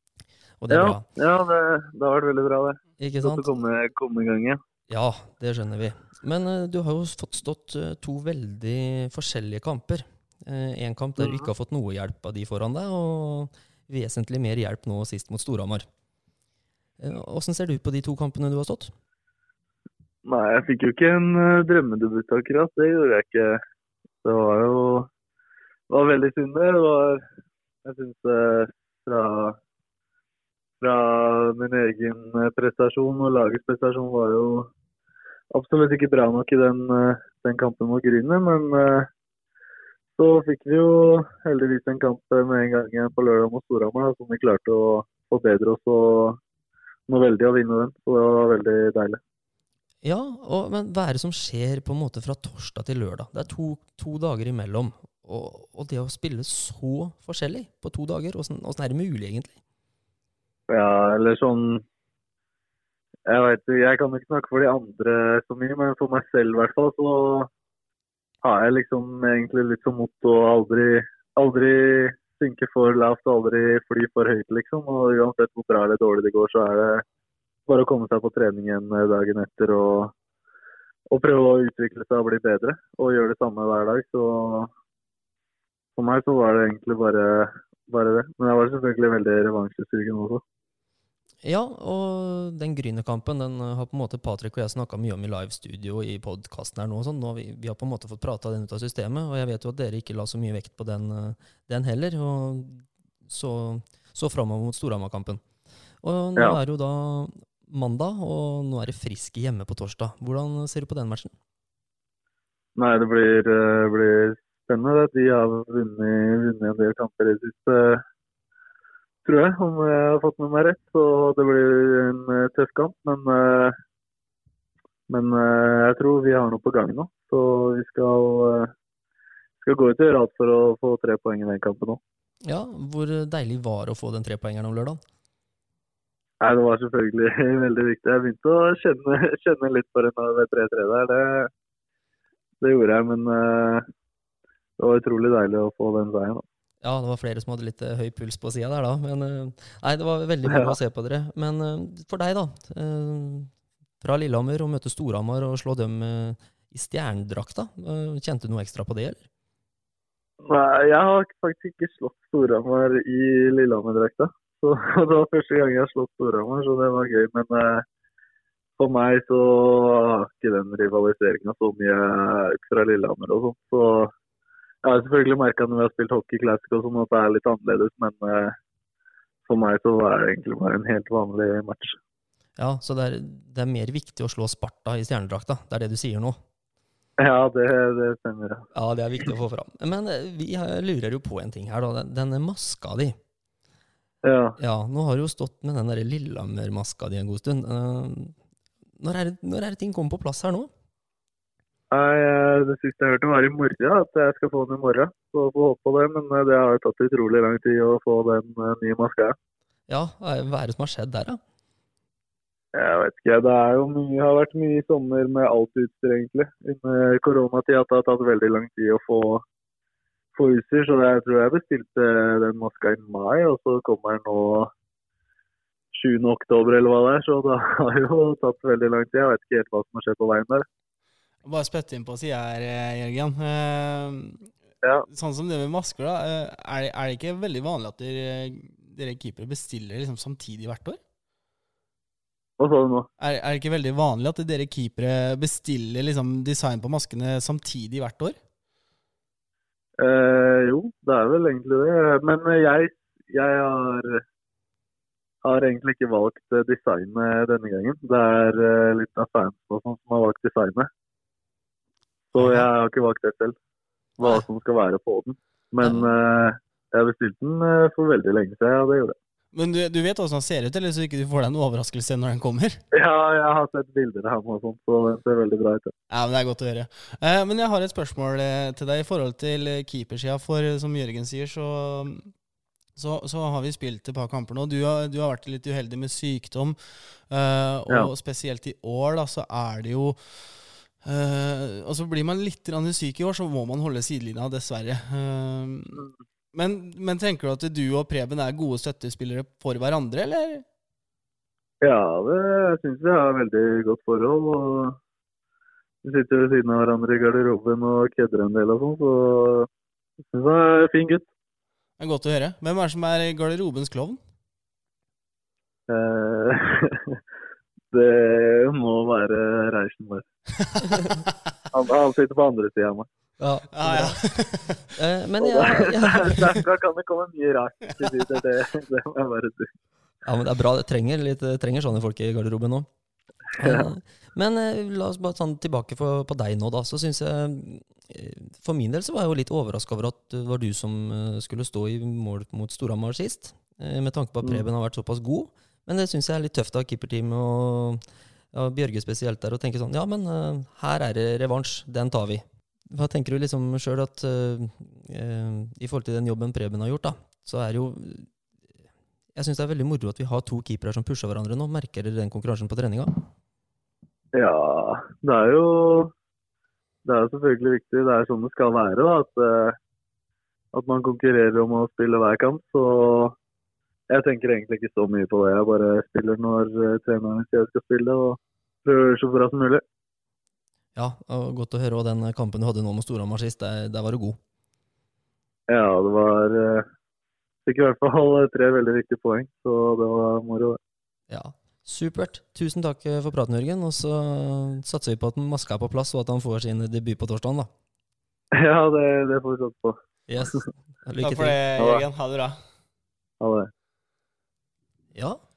Og det er ja, bra. Ja, det, det, har vært veldig bra, det. Ikke sant? Å komme, komme i gang igjen. Ja, det skjønner vi. Men uh, du har jo fått stått uh, to veldig forskjellige kamper. Én eh, kamp der du ikke har fått noe hjelp av de foran deg, og vesentlig mer hjelp nå sist mot Storhamar. Åssen eh, ser du på de to kampene du har stått? Nei, jeg fikk jo ikke en uh, drømmedebut akkurat. Det gjorde jeg ikke. Det var jo det var veldig synd, det. var Jeg syns fra, fra min egen prestasjon og lagets prestasjon var jo absolutt ikke bra nok i den, den kampen mot Grüner, men så fikk vi jo heldigvis en kamp med en gang igjen på lørdag mot Storhamar som vi klarte å forbedre oss og nå veldig å vinne den. Så det var veldig deilig. Ja, og, men hva er det som skjer på en måte fra torsdag til lørdag? Det er to, to dager imellom. Og, og, det å spille så forskjellig på to dager, åssen er det mulig egentlig? Ja, eller sånn Jeg vet jeg kan ikke snakke for de andre så mye, men for meg selv i hvert fall så har jeg liksom egentlig litt som motto aldri, aldri synke for lavt og aldri fly for høyt, liksom. Og uansett hvor bra eller dårlig det går, så er det bare å komme seg på trening igjen dagen etter og, og prøve å utvikle seg og bli bedre. Og gjøre det samme hver dag. Så for meg så var det egentlig bare, bare det. Men jeg var selvfølgelig veldig revansjesugen også. Ja, og den Grünerkampen den har på en måte Patrick og jeg snakka mye om i livestudio i podkasten her nå. Sånn. nå vi, vi, har på en måte fått prata den ut av systemet, og jeg vet jo at dere ikke la så mye vekt på den, eh, den heller. Og så, så framover mot Storhamar-kampen. Og nå ja. er det jo da mandag, og nå er det Frisk hjemme på torsdag. Hvordan ser du på den matchen? Nei, det blir, eh, blir spennende. De har vunnet, vunnet en del kamper i det siste tror jeg, om jeg har fått med meg rett. Så det blir en uh, tøff kamp. Men, uh, men uh, jeg tror vi har noe på gang nå. Så vi skal, skal gå ut gjøre alt for å få tre poeng i den kampen nå. Ja, Hvor deilig var det å få den trepoengeren om lørdagen? Nei, Det var selvfølgelig veldig viktig. Jeg begynte å kjenne, kjenne litt på det ved 3-3 der. Det, det, gjorde jeg, men det var utrolig deilig å få den seieren. Ja, det var flere som hadde litt uh, høy puls på sida der, da. Men uh, nei, det var veldig moro å se på dere. Men uh, for deg, da. fra Lillehammer og møte Storhamar og slå dem i stjernedrakta. kjente du noe ekstra på det, eller? Nei, jeg har faktisk ikke slått Storhamar i Lillehammer-drakta. Så det var første gang jeg har slått Storhamar, så det var gøy. Men for meg så har ikke den rivaliseringa så mye fra Lillehammer og sånt. Så jeg har selvfølgelig merka når vi har spilt hockey classic og sånn at det er litt annerledes, men uh, for meg så var det egentlig bare en helt vanlig match. Ja, Så det er, det er mer viktig å slå Sparta i stjernedrakta? Det er det du sier nå? Ja, det, det stemmer. Ja. det er viktig å få fram. Men eh, vi lurer jo på en ting her, da. Denne maska di. Ja. ja. Nå har du jo stått med den Lillehammer-maska di en god stund. Uh, når, er det, når er det ting kommer på plass her nå? Nei, Det siste jeg hørte var i morgen, at jeg skal få den i morgen. Så får håpe på det, men eh, det har jo tatt utrolig lang tid å få den eh, nye maska. Ja, hva er det som har skjedd der, da? Jeg vet ikke, det er jo mye, har vært mye sommer med alt utstyr, egentlig. Under koronatida det har tatt veldig lang tid å få, få utstyr, så jeg tror jeg bestilte den maska i mai, og så kommer den nå 7. oktober eller hva det er, så det har jo tatt veldig lang tid. Jeg vet ikke helt hva som har skjedd på veien der. Bare spytte inn på sida her, eh, Jørgen. Eh, Ja. Sånn som det med masker, da. Er Er, er det ikke veldig vanlig at dere, dere keepere bestiller liksom samtidig hvert år? Hva sa du nå? Er, er det ikke veldig vanlig at dere keepere bestiller liksom design på maskene samtidig hvert år? Eh, jo, det er vel egentlig det. Men eh, jeg, jeg har, har egentlig ikke valgt eh, designet denne gangen. Det er eh, litt av fansen sånn som har valgt designet. Så jeg har ikke valgt det selv, hva som skal være på den. Men uh, jeg bestilte den eh, for veldig lenge siden, ja, det gjorde jeg. Men du, du vet åssen den ser ut, eller så ikke du får deg en overraskelse når den kommer? Ja, jeg har sett bilder av den og sånt, så det ser veldig bra ut. ja. Ja, men Det er godt å høre. Eh, men jeg har et spørsmål eh, til deg i forhold til keepersida. For som Jørgen sier, så, så, så har vi spilt et par kamper nå. Du har, du har vært litt uheldig med sykdom. eh, og Ja. spesielt i år, da, så er det jo eh, Og så blir man litt syk i år, så må man holde sidelinja, dessverre. Eh, men, men tenker du at du og Preben er gode støttespillere for hverandre, eller? Ja, det syns jeg har veldig godt forhold. og Vi sitter ved siden av hverandre i garderoben og kødder en del og sånn, så jeg syns han er en fin gutt. Det er godt å høre. Hvem er det som er garderobens klovn? Eh, det må være Reichenberg. Han, han sitter på andre sida av meg. Ja, Ja, ja. Eh, men jeg, jeg, Derfra kan det komme mye rart. Det, det, det må jeg bare si. Ja, men det er bra. Det trenger, litt, det trenger sånne folk i garderoben nå. Ja. Men eh, la oss bare ta tilbake på, på deg nå, da. Så syns jeg eh, For min del så var jeg jo litt overraska over at det var du som eh, skulle stå i mål mot Storhamar sist. eh, Med tanke på at Mm. Preben har vært såpass god. Men det syns jeg er litt tøft av keeperteamet og Bjørge spesielt der, å tenke sånn Ja, men eh, her er det revansj. Den tar vi. Hva tenker du liksom sjøl at eh, eh, I forhold til den jobben Preben har gjort, da, så er jo Jeg syns det er veldig moro at vi har to keepere som pusher hverandre nå. Merker dere den konkurransen på treninga? Ja, det er jo Det er selvfølgelig viktig. Det er sånn det skal være. da, At, at man konkurrerer om å spille hver kamp. Så jeg tenker egentlig ikke så mye på det. Jeg bare spiller når eh, treneren sier jeg skal spille, og prøver så bra som mulig. Ja, og godt å høre. Og den kampen du hadde nå med Storhamar sist, der, der var du god. Ja, det var eh, Fikk i hvert fall tre veldig viktige poeng, så det var moro. det. Ja, Supert. Tusen takk for praten, Jørgen. Og så satser vi på at maska er på plass, og at han får sin debut på torsdag. da. Ja, det, det får vi satse på. Yes. Lykke til. Takk for det. Jørgen. Ha det bra. Ha det. Ja,